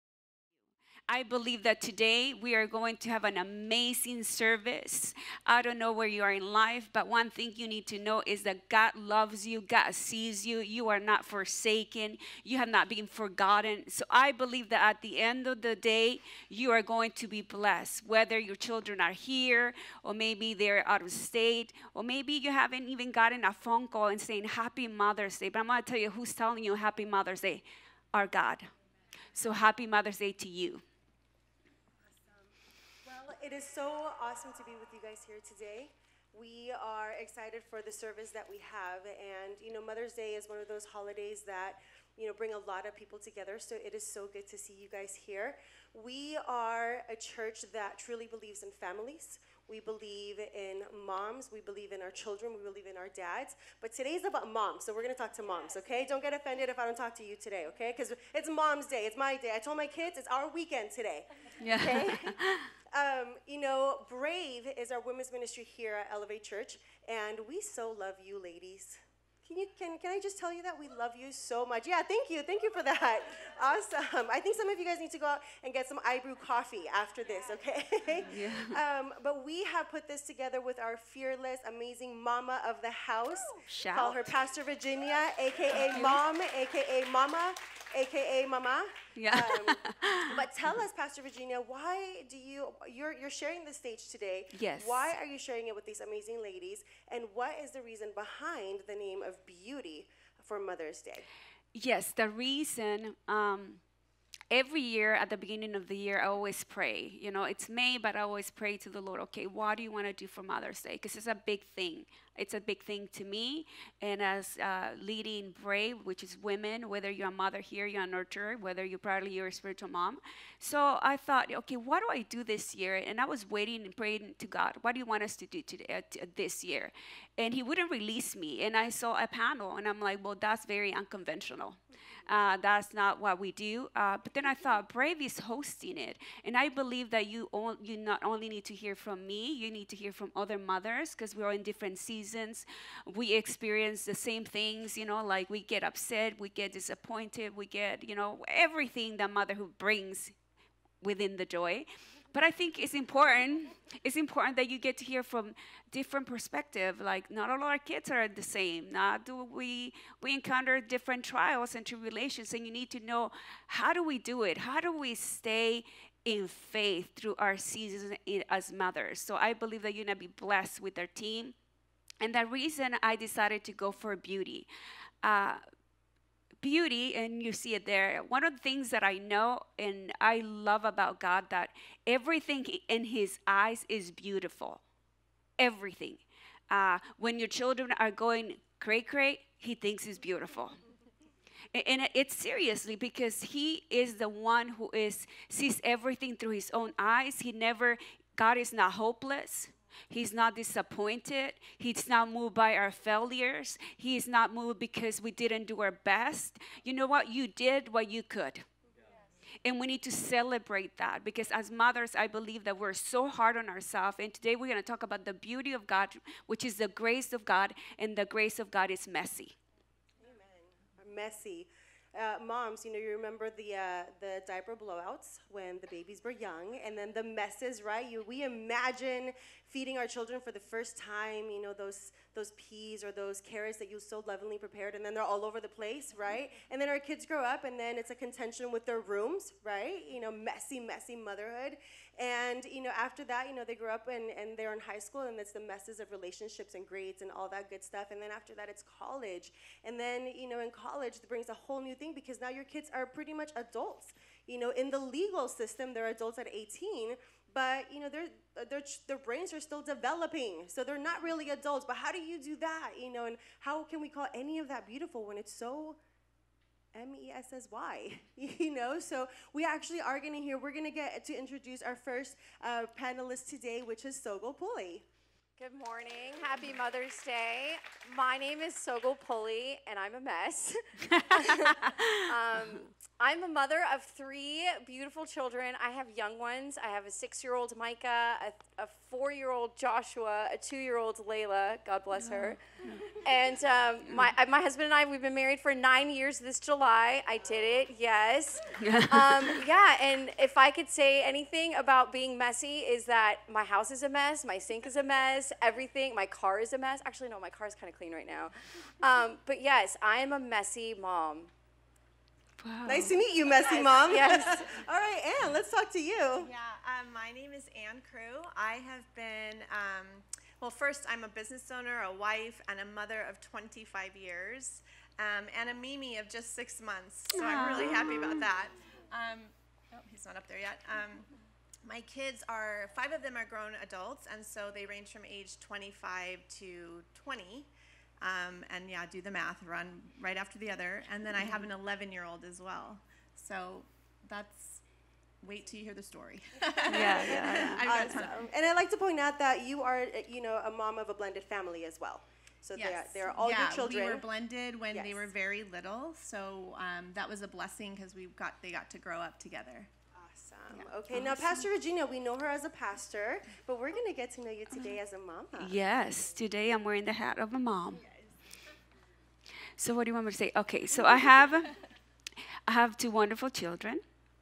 I believe that today we are going to have an amazing service. I don't know where you are in life, but one thing you need to know is that God loves you, God sees you, you are not forsaken, you have not been forgotten. So I believe that at the end of the day, you are going to be blessed, whether your children are here, or maybe they're out of state, or maybe you haven't even gotten a phone call and saying Happy Mother's Day. But I'm going to tell you who's telling you Happy Mother's Day our God. So happy Mother's Day to you. It is so awesome to be with you guys here today. We are excited for the service that we have, and you know, Mother's Day is one of those holidays that you know bring a lot of people together. So it is so good to see you guys here. We are a church that truly believes in families. We believe in moms. We believe in our children. We believe in our dads. But today's about moms, so we're gonna talk to moms, okay? Don't get offended if I don't talk to you today, okay? Because it's Mom's Day. It's my day. I told my kids it's our weekend today. Yeah. Okay. um, you know, Brave is our women's ministry here at Elevate Church, and we so love you, ladies. Can, you, can, can I just tell you that we love you so much? Yeah, thank you. Thank you for that. Awesome. I think some of you guys need to go out and get some iBrew coffee after this, okay? Yeah. Um, but we have put this together with our fearless, amazing mama of the house. shout. Call her Pastor Virginia, aka Mom, aka Mama, aka Mama. Yeah. Um, but tell us, Pastor Virginia, why do you you're you're sharing the stage today? Yes. Why are you sharing it with these amazing ladies? And what is the reason behind the name of beauty for Mother's Day? Yes, the reason um, every year at the beginning of the year, I always pray. You know, it's May, but I always pray to the Lord, okay, what do you want to do for Mother's Day? Because it's a big thing. It's a big thing to me. And as uh, leading Brave, which is women, whether you're a mother here, you're a nurturer, whether you're probably you're spiritual mom. So I thought, okay, what do I do this year? And I was waiting and praying to God, what do you want us to do today, uh, t- this year? And He wouldn't release me. And I saw a panel, and I'm like, well, that's very unconventional. Uh, that's not what we do. Uh, but then I thought Brave is hosting it, and I believe that you all, you not only need to hear from me, you need to hear from other mothers because we're in different seasons. We experience the same things, you know, like we get upset, we get disappointed, we get you know everything that motherhood brings within the joy. But I think it's important. It's important that you get to hear from different perspective. Like not all our kids are the same. Not do we we encounter different trials and tribulations, and you need to know how do we do it? How do we stay in faith through our seasons as mothers? So I believe that you're gonna be blessed with our team, and the reason I decided to go for beauty. Uh, beauty and you see it there. One of the things that i know and i love about god that everything in his eyes is beautiful. Everything. Uh, when your children are going cray cray he thinks it's beautiful. And it's seriously because he is the one who is sees everything through his own eyes. He never god is not hopeless He's not disappointed. He's not moved by our failures. He is not moved because we didn't do our best. You know what? You did what you could. And we need to celebrate that because as mothers, I believe that we're so hard on ourselves. And today we're going to talk about the beauty of God, which is the grace of God, and the grace of God is messy. Amen. Messy. Uh, moms, you know, you remember the uh, the diaper blowouts when the babies were young, and then the messes, right? You we imagine feeding our children for the first time, you know, those those peas or those carrots that you so lovingly prepared, and then they're all over the place, right? And then our kids grow up, and then it's a contention with their rooms, right? You know, messy, messy motherhood. And you know, after that, you know, they grow up and, and they're in high school, and it's the messes of relationships and grades and all that good stuff. And then after that, it's college. And then you know, in college, it brings a whole new thing because now your kids are pretty much adults. You know, in the legal system, they're adults at 18, but you know, their their their brains are still developing, so they're not really adults. But how do you do that? You know, and how can we call any of that beautiful when it's so M E S S Y, you know? So we actually are going to hear, we're going to get to introduce our first uh, panelist today, which is Sogol Pulley. Good morning. Happy Mother's Day. My name is Sogol Pulley, and I'm a mess. um, I'm a mother of three beautiful children. I have young ones. I have a six year old Micah, a, a four year old Joshua, a two year old Layla. God bless her. And um, my, my husband and I, we've been married for nine years this July. I did it, yes. um, yeah, and if I could say anything about being messy, is that my house is a mess, my sink is a mess, everything, my car is a mess. Actually, no, my car is kind of clean right now. Um, but yes, I am a messy mom. Wow. Nice to meet you, messy mom. Yes. All right, Anne, let's talk to you. Yeah, um, my name is Anne Crew. I have been, um, well, first, I'm a business owner, a wife, and a mother of 25 years, um, and a Mimi of just six months. So I'm really happy about that. Um, oh, he's not up there yet. Um, my kids are, five of them are grown adults, and so they range from age 25 to 20. Um, and yeah, do the math, run right after the other. And then I have an 11 year old as well. So that's, wait till you hear the story. Yeah, yeah. I've got a ton. Awesome. And I'd like to point out that you are, you know, a mom of a blended family as well. So they're, they're all yeah, your children. we were blended when they were very little, so um, that was a blessing because we got they got to grow up together. Awesome. Okay, now Pastor Virginia, we know her as a pastor, but we're going to get to know you today as a mama. Yes, today I'm wearing the hat of a mom. So what do you want me to say? Okay, so I have I have two wonderful children.